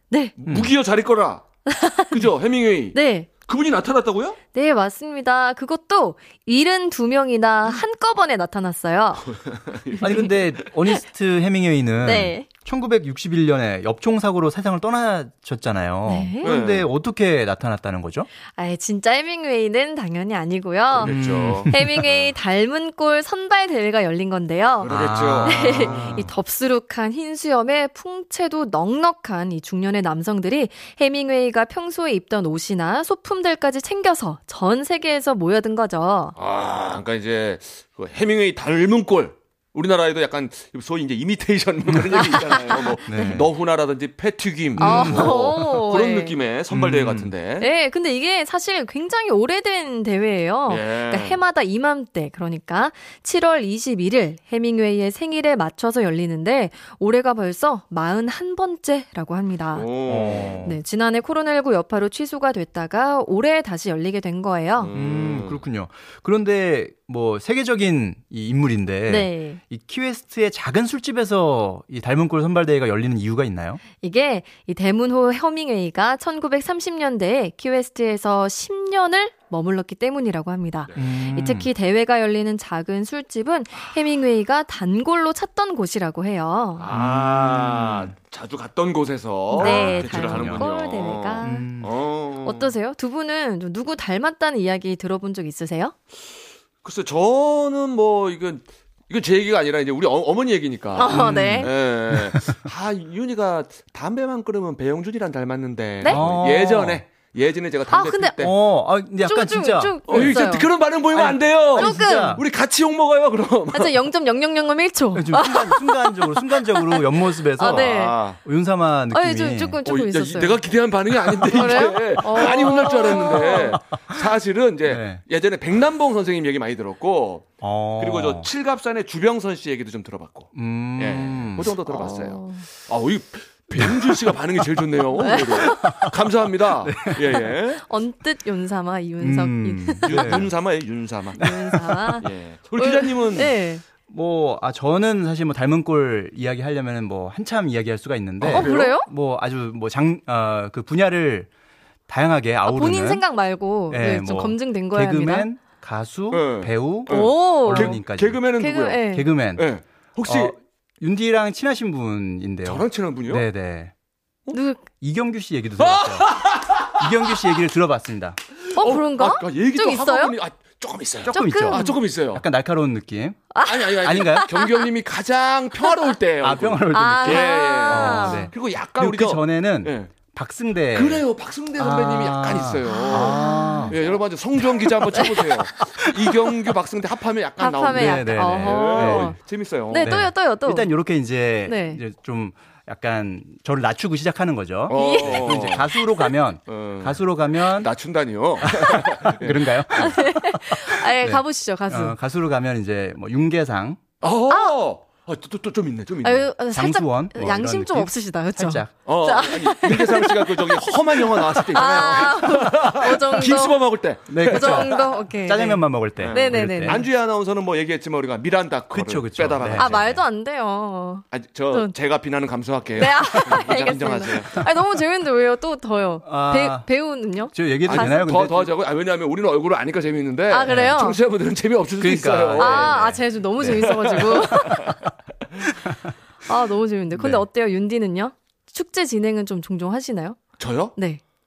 네. 무기여 잘 있거라. 그죠? 해밍웨이. 네. 그분이 나타났다고요? 네, 맞습니다. 그것도 72명이나 한꺼번에 나타났어요. 아니, 근데 어니스트 해밍웨이는 네. 1961년에 엽총 사고로 세상을 떠나셨잖아요. 네. 그런데 네. 어떻게 나타났다는 거죠? 아, 진짜 해밍웨이는 당연히 아니고요. 그렇죠. 해밍웨이 닮은 꼴 선발 대회가 열린 건데요. 그러겠죠. 아. 네. 이 덥수룩한 흰 수염에 풍채도 넉넉한 이 중년의 남성들이 해밍웨이가 평소에 입던 옷이나 소품들까지 챙겨서 전 세계에서 모여든 거죠. 아, 그러니까 이제 그 해밍웨이 닮은 꼴 우리나라에도 약간 소위 이제 이미테이션 뭐 그런 얘기 있잖아요. 뭐 네. 너후나라든지 패튀김 아, 뭐 그런 네. 느낌의 선발 대회 음. 같은데. 네, 근데 이게 사실 굉장히 오래된 대회예요. 예. 그러니까 해마다 이맘때 그러니까 7월 21일 해밍웨이의 생일에 맞춰서 열리는데 올해가 벌써 41번째라고 합니다. 오. 네, 지난해 코로나19 여파로 취소가 됐다가 올해 다시 열리게 된 거예요. 음, 그렇군요. 그런데 뭐 세계적인 이 인물인데 네. 이 키웨스트의 작은 술집에서 이 닮은 꼴 선발 대회가 열리는 이유가 있나요? 이게 이 대문호 허밍웨이가 1930년대에 키웨스트에서 10년을 머물렀기 때문이라고 합니다. 음. 특히 대회가 열리는 작은 술집은 해밍웨이가 단골로 찾던 곳이라고 해요. 아, 음. 자주 갔던 곳에서 네, 개최를 하는군요. 대회가. 음. 어. 어떠세요? 두 분은 누구 닮았다는 이야기 들어본 적 있으세요? 글쎄 저는 뭐 이건 이건 제 얘기가 아니라 이제 우리 어, 머니 얘기니까. 어, 네. 음, 예. 아 윤희가 담배만 끊으면 배영준이랑 닮았는데 네? 어, 예전에 예전에 제가 담배 아, 근데- 필 때. 어, 아, 근데 약간 좀, 진짜. 좀, 어, 이제 있어요. 그런 반응 보이면 안 돼요. 아니. 우리 같이 욕 먹어요, 그럼. 아, 저 0.0001초. 좀 순간, 순간적으로, 순간적으로 옆모습에서 아, 네. 아. 윤사마 느낌이. 아니, 좀, 조금, 어, 조금 야, 있었어요. 내가 기대한 반응이 아닌데 그래요? 이게 어. 많이 혼날 줄 알았는데 사실은 이제 네. 예전에 백남봉 선생님 얘기 많이 들었고 어. 그리고 저 칠갑산의 주병선 씨 얘기도 좀 들어봤고 음. 예, 그 정도 들어봤어요. 어. 아, 이 배윤준 씨가 반응이 제일 좋네요. 그래도. 감사합니다. 예, 예. 언뜻 윤사마, 이윤석, 음. 이- 윤, 윤사마예요, 윤사마. 윤사마. 예. 우리 기자님은 네. 뭐, 아, 저는 사실 뭐 닮은 꼴 이야기 하려면 뭐 한참 이야기할 수가 있는데. 어, 그래요? 뭐 아주 뭐 장, 어, 그 분야를 다양하게 아, 아우르는. 본인 생각 말고 예, 네, 좀 뭐 검증된 거야 합니다. 개그맨, 가수, 네. 배우, 네. 오. 언론인까지. 개그맨은 개그, 누구예요? 예. 개그맨. 예. 혹시 어, 윤디랑 친하신 분인데요. 저랑 친한 분이요? 네네. 누, 이경규 씨 얘기도 들었어요. 이경규 씨 얘기를 들어봤습니다. 어, 그런가? 아, 아, 얘기 좀또 있어요? 보니 아, 조금 있어요. 조금 있죠. 조금. 아, 조금 있어요. 약간 날카로운 느낌. 아니, 아니, 아니. 아닌가요? 경기 형님이 가장 평화로울 때예요. 아, 평화로울 때 아, 느낌. 예, 예. 어, 네. 그리고 약간 우리가 그 전에는 예. 박승대. 그래요. 박승대 선배님이 아. 약간 있어요. 아. 예, 여러분 이제 성주원 기자 한번 쳐보세요. 이경규, 박승대 합하면 약간 나오는데. 네, 약간. 네, 네. 어허. 예, 재밌어요. 네, 네. 또요, 또요, 또. 일단 이렇게 이제, 네. 이제 좀 약간 저를 낮추고 시작하는 거죠. 어, 그리고 이제 가수로 가면 어. 가수로 가면 낮춘다니요. 그런가요? 아, 예, 네. 가보시죠, 가수. 어, 가수로 가면 이제 뭐 윤계상, 어. 아, 또, 또, 좀 있네, 좀 있네. 아유, 아, 살짝 장수원 뭐 양심 이런 좀? 없으시다, 그렇죠? 살짝 어, 아니, 윤계상 씨가 그 저기 험한 영화 나왔을 때 있잖아요. 아, 그 정도. 김 씹어 먹을 때. 네, 그. 정도. 오케이. 짜장면만 먹을 때. 네, 네, 네. 때. 안주희 아나운서는 뭐 얘기했지만 우리가 미란다 그쵸, 그쵸. 빼달아. 네. 아, 말도 안 돼요. 아, 저 제가 비난은 감수할게요. 네, 아, 인정- 인정하세요. 아, 너무 재밌는데 왜요? 또 더요. 아. 배, 배우는요? 저 얘기해도 아니, 되나요? 더, 더 하자고? 아, 왜냐하면 우리는 얼굴을 아니까 재밌는데. 아, 그래요? 청취자분들은 재미없을 수도 그러니까. 있어요. 아, 아, 제가 좀 너무 재밌어가지고. 아, 너무 재밌는데. 근데 네. 어때요, 윤디는요? 축제 진행은 좀 종종 하시나요? 저요? 네.